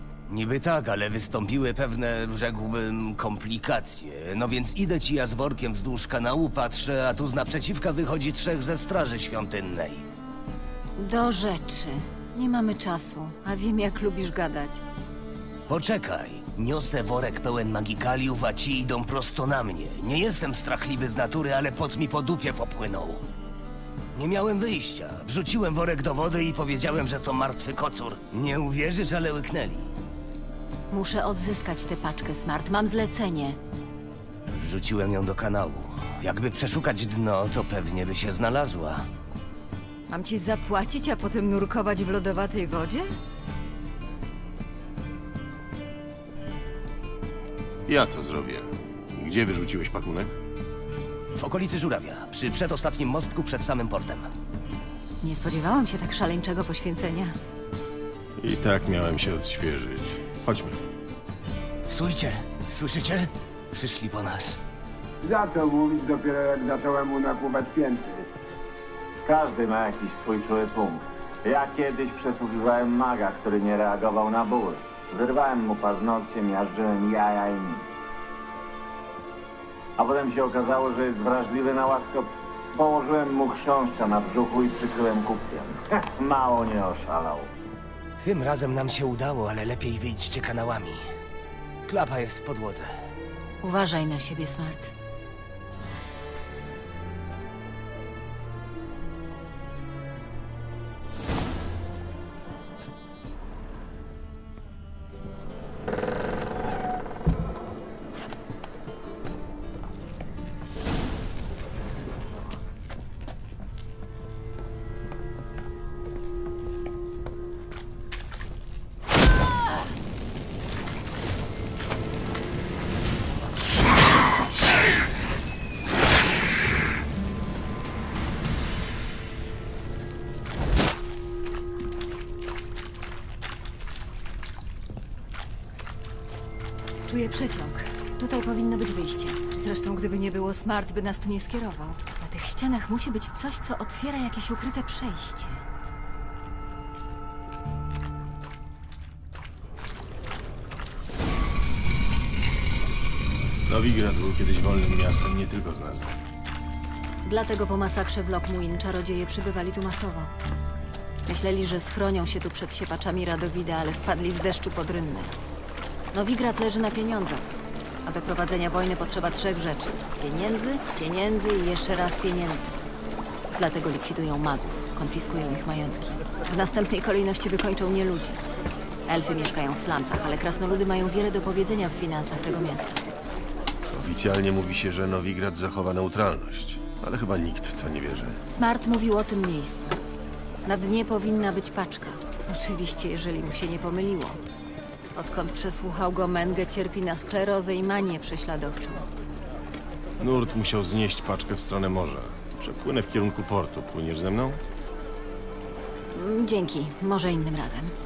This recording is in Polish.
Niby tak, ale wystąpiły pewne, rzekłbym, komplikacje. No więc idę ci ja z workiem wzdłuż kanału, patrzę, a tu z naprzeciwka wychodzi trzech ze straży świątynnej. Do rzeczy. Nie mamy czasu, a wiem, jak lubisz gadać. Poczekaj, niosę worek pełen magikaliów, a ci idą prosto na mnie. Nie jestem strachliwy z natury, ale pot mi po dupie popłynął. Nie miałem wyjścia. Wrzuciłem worek do wody i powiedziałem, że to martwy kocur. Nie uwierzysz, ale łyknęli. Muszę odzyskać tę paczkę, Smart. Mam zlecenie. Wrzuciłem ją do kanału. Jakby przeszukać dno, to pewnie by się znalazła. Mam ci zapłacić, a potem nurkować w lodowatej wodzie? Ja to zrobię. Gdzie wyrzuciłeś pakunek? W okolicy Żurawia, przy przedostatnim mostku przed samym portem. Nie spodziewałam się tak szaleńczego poświęcenia. I tak miałem się odświeżyć. Chodźmy. Stójcie, słyszycie? Przyszli po nas. Zaczął mówić dopiero jak zacząłem mu nakłuwać pięty. Każdy ma jakiś swój czuły punkt. Ja kiedyś przesłuchiwałem maga, który nie reagował na ból. Wyrwałem mu paznokcie, miażdżyłem jaja i nic. A potem się okazało, że jest wrażliwy na łaskot. Położyłem mu chrząszcza na brzuchu i przykryłem kubkiem. Mało nie oszalał. Tym razem nam się udało, ale lepiej wyjdźcie kanałami. Klapa jest w podłodze. Uważaj na siebie, Smart. Przeciąg. Tutaj powinno być wyjście. Zresztą, gdyby nie było Smart, by nas tu nie skierował. Na tych ścianach musi być coś, co otwiera jakieś ukryte przejście. Nowigrad był kiedyś wolnym miastem nie tylko z nazwy. Dlatego po masakrze w Lockmuin czarodzieje przybywali tu masowo. Myśleli, że schronią się tu przed siepaczami Radowida, ale wpadli z deszczu pod rynny. Nowigrad leży na pieniądzach, a do prowadzenia wojny potrzeba trzech rzeczy. Pieniędzy, pieniędzy i jeszcze raz pieniędzy. Dlatego likwidują magów, konfiskują ich majątki. W następnej kolejności wykończą nieludzi. Elfy mieszkają w slumsach, ale krasnoludy mają wiele do powiedzenia w finansach tego miasta. Oficjalnie mówi się, że Nowigrad zachowa neutralność, ale chyba nikt w to nie wierzy. Smart mówił o tym miejscu. Na dnie powinna być paczka. Oczywiście, jeżeli mu się nie pomyliło. Odkąd przesłuchał go Mengę, cierpi na sklerozę i manię prześladowczą. Nurt musiał znieść paczkę w stronę morza. Przepłynę w kierunku portu. Płyniesz ze mną? Mm, Dzięki, może innym razem.